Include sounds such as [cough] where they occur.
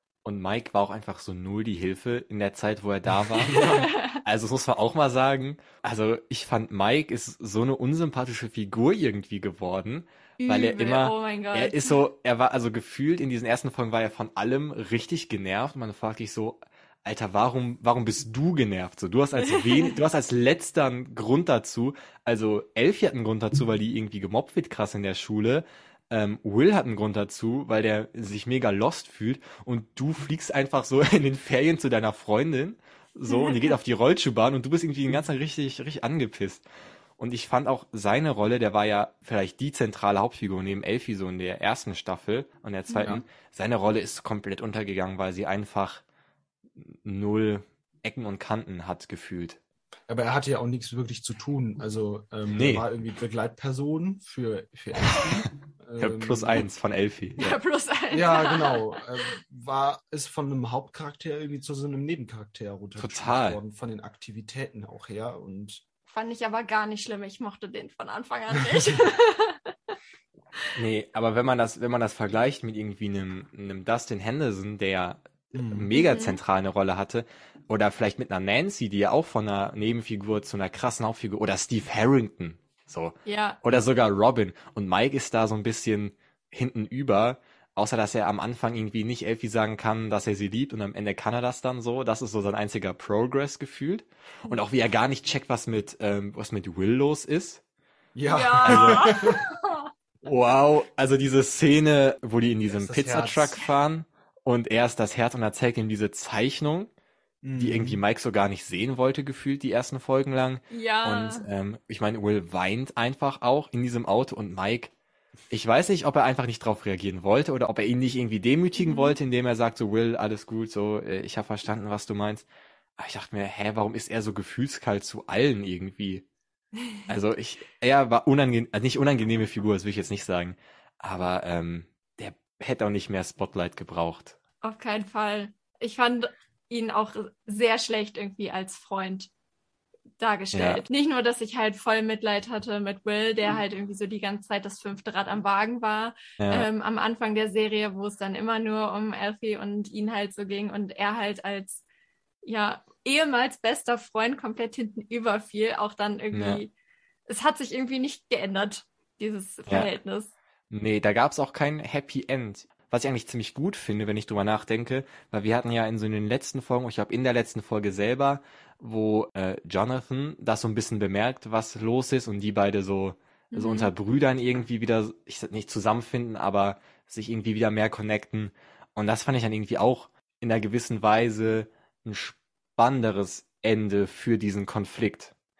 Und Mike war auch einfach so null die Hilfe in der Zeit, wo er da war. [laughs] also das muss man auch mal sagen. Also ich fand Mike ist so eine unsympathische Figur irgendwie geworden, Übel. weil er immer, oh er ist so, er war also gefühlt in diesen ersten Folgen war er von allem richtig genervt. Man fragt sich so, Alter, warum, warum bist du genervt? So, du hast als wen, [laughs] du hast als letzter einen Grund dazu. Also Elfie hat einen Grund dazu, weil die irgendwie gemobbt wird krass in der Schule. Ähm, Will hat einen Grund dazu, weil der sich mega lost fühlt. Und du fliegst einfach so [laughs] in den Ferien zu deiner Freundin. So, und die geht auf die Rollschuhbahn und du bist irgendwie den ganzen Tag richtig, richtig angepisst. Und ich fand auch seine Rolle, der war ja vielleicht die zentrale Hauptfigur neben Elfie so in der ersten Staffel und der zweiten. Ja. Seine Rolle ist komplett untergegangen, weil sie einfach null Ecken und Kanten hat gefühlt. Aber er hatte ja auch nichts wirklich zu tun. Also ähm, nee. er war irgendwie Begleitperson für, für Elfie. [laughs] ja, plus ähm, eins von Elfie. Ja, ja plus eins. Ja, [laughs] genau. Ähm, war ist von einem Hauptcharakter irgendwie zu so einem Nebencharakter runtergestuft worden, von den Aktivitäten auch her. Und Fand ich aber gar nicht schlimm. Ich mochte den von Anfang an nicht. [laughs] nee, aber wenn man das, wenn man das vergleicht mit irgendwie einem, einem Dustin Henderson, der. Mega zentral eine Rolle hatte. Oder vielleicht mit einer Nancy, die ja auch von einer Nebenfigur zu einer krassen Hauptfigur. Oder Steve Harrington. So. Ja. Oder sogar Robin. Und Mike ist da so ein bisschen hinten über. Außer, dass er am Anfang irgendwie nicht Elfie sagen kann, dass er sie liebt und am Ende kann er das dann so. Das ist so sein einziger Progress gefühlt. Und auch wie er gar nicht checkt, was mit, ähm, was mit Will los ist. Ja. ja. Also, [laughs] wow. Also diese Szene, wo die in diesem Pizzatruck fahren und er ist das Herz und er zeigt ihm diese Zeichnung, mhm. die irgendwie Mike so gar nicht sehen wollte, gefühlt die ersten Folgen lang. Ja. Und ähm, ich meine, Will weint einfach auch in diesem Auto und Mike, ich weiß nicht, ob er einfach nicht drauf reagieren wollte oder ob er ihn nicht irgendwie demütigen mhm. wollte, indem er sagt, so Will, alles gut, so, äh, ich habe verstanden, was du meinst. Aber ich dachte mir, hä, warum ist er so gefühlskalt zu allen irgendwie? Also ich, er war unangenehm, also nicht unangenehme Figur, das will ich jetzt nicht sagen. Aber ähm, hätte auch nicht mehr Spotlight gebraucht. Auf keinen Fall. Ich fand ihn auch sehr schlecht irgendwie als Freund dargestellt. Ja. Nicht nur, dass ich halt voll Mitleid hatte mit Will, der mhm. halt irgendwie so die ganze Zeit das fünfte Rad am Wagen war, ja. ähm, am Anfang der Serie, wo es dann immer nur um Alfie und ihn halt so ging und er halt als ja ehemals bester Freund komplett hinten überfiel, auch dann irgendwie, ja. es hat sich irgendwie nicht geändert, dieses Verhältnis. Nee, da gab's auch kein Happy End. Was ich eigentlich ziemlich gut finde, wenn ich drüber nachdenke, weil wir hatten ja in so den letzten Folgen, ich glaube in der letzten Folge selber, wo äh, Jonathan das so ein bisschen bemerkt, was los ist und die beide so, mhm. so unter Brüdern irgendwie wieder, ich sag nicht zusammenfinden, aber sich irgendwie wieder mehr connecten. Und das fand ich dann irgendwie auch in einer gewissen Weise ein spannenderes Ende für diesen Konflikt.